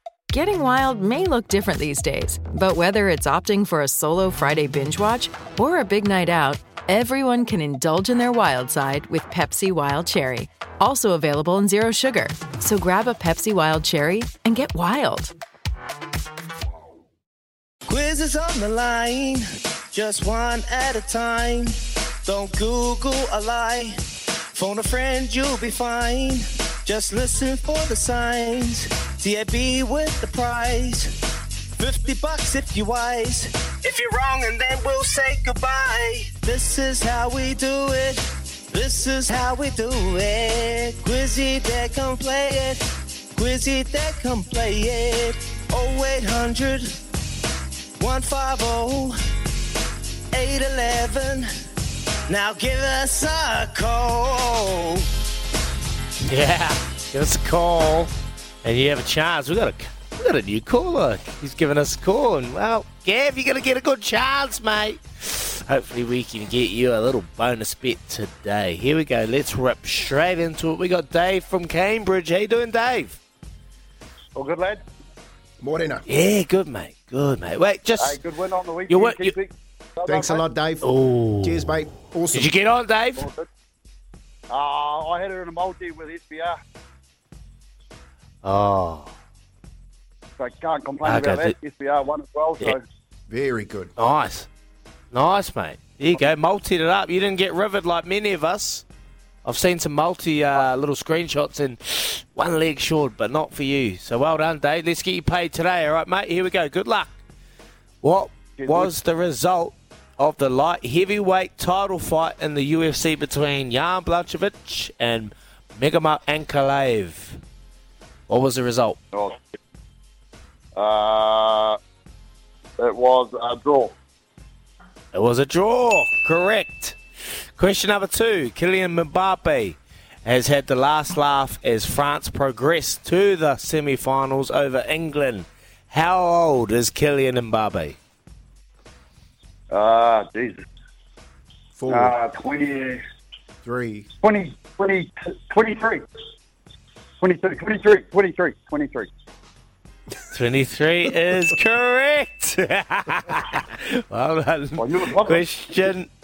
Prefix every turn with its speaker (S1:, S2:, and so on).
S1: Getting wild may look different these days, but whether it's opting for a solo Friday binge watch or a big night out, everyone can indulge in their wild side with Pepsi Wild Cherry. Also available in Zero Sugar. So grab a Pepsi Wild Cherry and get wild.
S2: Quizzes on the line, just one at a time. Don't Google a lie. Phone a friend, you'll be fine. Just listen for the signs. TAB with the prize. 50 bucks if you're wise. If you're wrong, and then we'll say goodbye. This is how we do it. This is how we do it. Quizzy that come play it. Quizzy that come play it. 0800 150 811. Now give us a call.
S3: Yeah, give us a call, and you have a chance. We got a we got a new caller. He's giving us a call, and well, Gav, you're gonna get a good chance, mate. Hopefully, we can get you a little bonus bet today. Here we go. Let's rip straight into it. We got Dave from Cambridge. How you doing, Dave?
S4: All good, lad.
S5: Morning.
S3: Yeah, good, mate. Good, mate. Wait, just
S4: Hey, good win on the weekend.
S3: You what-
S4: Keep
S3: you-
S4: it- Well
S5: Thanks
S4: done,
S5: a lot, Dave.
S3: oh,
S5: Cheers, mate. Awesome.
S3: Did you get on, Dave?
S4: mate. Uh, I had it in a multi with SBR,
S3: Oh,
S4: so I can't complain
S3: Okay,
S4: about that. SBR won as well, so
S5: Very good.
S3: nice, nice, mate. There you go. Multied it up. You didn't get riveted like many of us. I've seen some multi uh, little screenshots and one leg short, but not for you. So well done, Dave. Let's get you paid today, all right, mate? Here we go. Good luck. What was the result of the light heavyweight title fight in the UFC between Jan Blachowicz and Magomed Ankalaev? What was the result?
S4: oh, uh, it was a draw.
S3: It was a draw. Correct. Question number two. Kylian Mbappe has had the last laugh as France progressed to the semi-finals over England. How old is Kylian Mbappe?
S4: Uh, Jesus.
S5: Four,
S4: Uh, 20,
S5: three,
S4: 20, 20, 23. 22, 23, 23, 23.
S3: 23 is correct. well done.
S4: Well, you were close.
S3: Question,